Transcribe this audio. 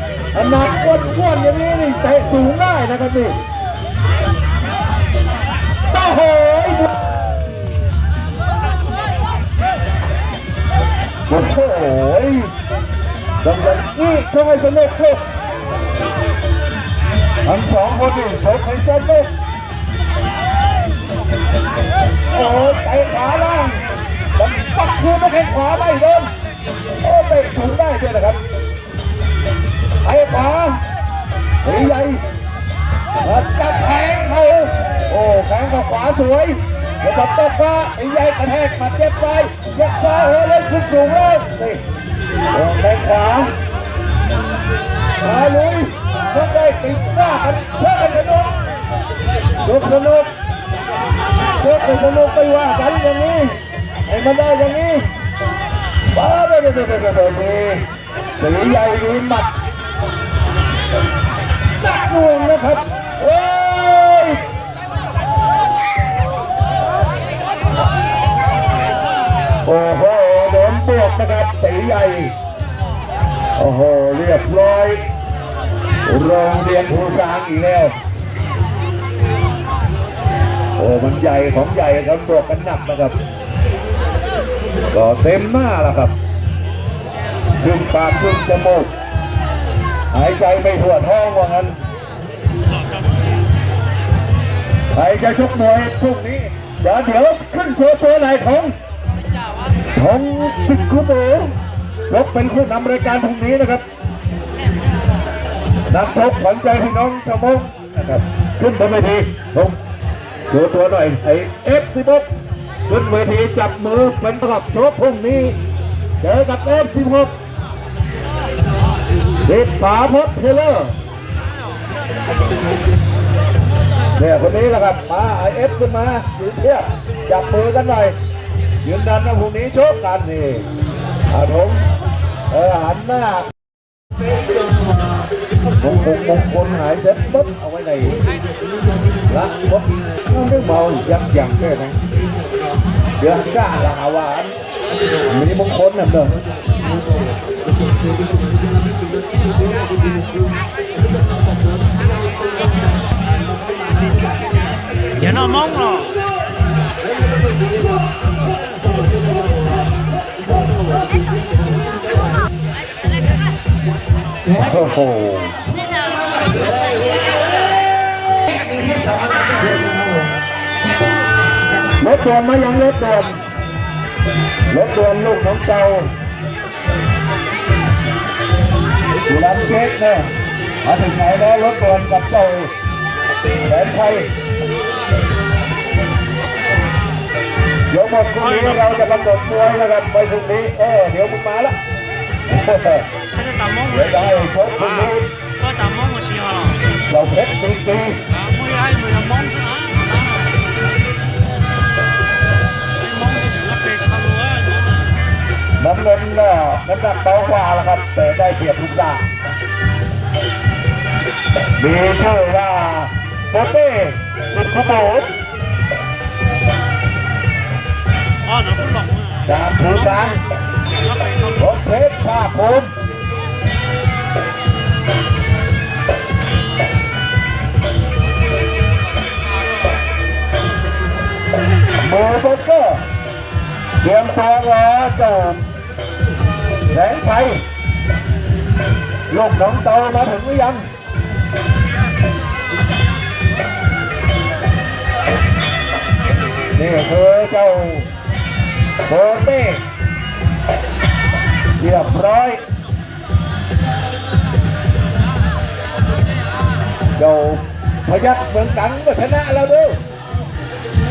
ขนาดอ้วนๆอย่างนี้นี่เตะสูงได้นะครับนี่โอ้โห อ้โหดำเนินนี่ช่วยสนุกลูกทั้งสองคนนี่ชกให้สนุกโอ้ยเตะขวาล่างมันปักคืนมาแข้งขวาไม่โดนโอ้เตะสูงได้ด้วยนะครับไอ้ขวาตีใหญ่จับแทงเขาโอ้แข้งกับขวาสวย จับตบฟ้าไอ้ใหญ่กระแทกมาเจ็บซ้ายเจ็บซ้าเฮ้ยเลยขึ้นสูงเลยนี่โอ้แข้งขวามาลุยยกได้ติดหน้ากันเชื่อกันสนุกยกสนุกยกสนุกไปว่ากันอย่างนี้ไอ้มันได้อย่างนี้บ้าเด้อเด้อเด้อเด้อเด้อนี่สีใหญ่ดีหมัดหนักหน่วงนะครับ โอ้โหโดนบวกนะครับสีใหญ่ โอ้โห เรียบร้อย โรงเรียนภูสางอีกแล้ว โอ้มันใหญ่ของใหญ่ครับบวกกันหนักนะครับ ก็เต็มหน้าแล้วครับดึงปากดึงจมูกหายใจไม่ทั่วท้องว่างั้นใครจะชกมวยพรุ่งนี้ เดี๋ยวเดี๋ยวขึ้นโชว์ตัวไหนของ ของสิกคุโบยกเป็นผู้นำรายการพรุ่งนี้นะครับนักชกขวัญใจพี่น้องชาวมงนะครับ ขึ้นบนเวทีลงโชว์ตัวหน่อยไอเอฟสิบกขึ้นเวทีจับมือเป็นประกอบโชว์พรุ่งนี้เจอกับเอฟสิบหกเด็ดป่าพดเทเลอร์เนี่ยคนนี้แหละครับมาไอเอฟขึ้นมายืนเทียบจับมือกันหน่อย ยืนดันนะพรุ่งนี้โชคกันนี่อาถมเออหันหน้ามงคลมงคลหายเสร็จปุ๊บเอาไว้ในละปุ๊บไม่เมายักยังแค่นั้นเดือดกล้าละหาวานมีมงคลน่ะเนอเดี๋ยวน้องมองหรอ โอ้โหรถดวนมายังรถดวนรถดวนลูกน้องเจ้าอยู่ลำเช็คเนี่ยมาถึงไหนแล้วรถดวนกับเจ้าแสนชัยเดี๋ยวหมดพรุ่นี้เราจะกำหนดมวยนะครับไปพรุ่งนี้เออเดี๋ยวมึงมาละ 他是打蒙古的，啊，我打蒙古西哈了。老黑飞机。啊，我也爱我也蒙古啊。น้ำเงินก็น้ำหนักเบากว่าแล้วครับ แต่ได้เปรียบทุกด้านมีชื่อว่าโปเต้สุดขโมยอ๋อหนูคุณหลงจากภูสานผมเพชรภาคภูม มือโบเกอร์เตรียมตัวรอเจ้าแสงชัยลูกน้องโตมาถึงหรือยังนี่คือเจ้าโบเต้เรียบร้อยเจ้าพยักเหมืองกังก็ชนะแล้วดู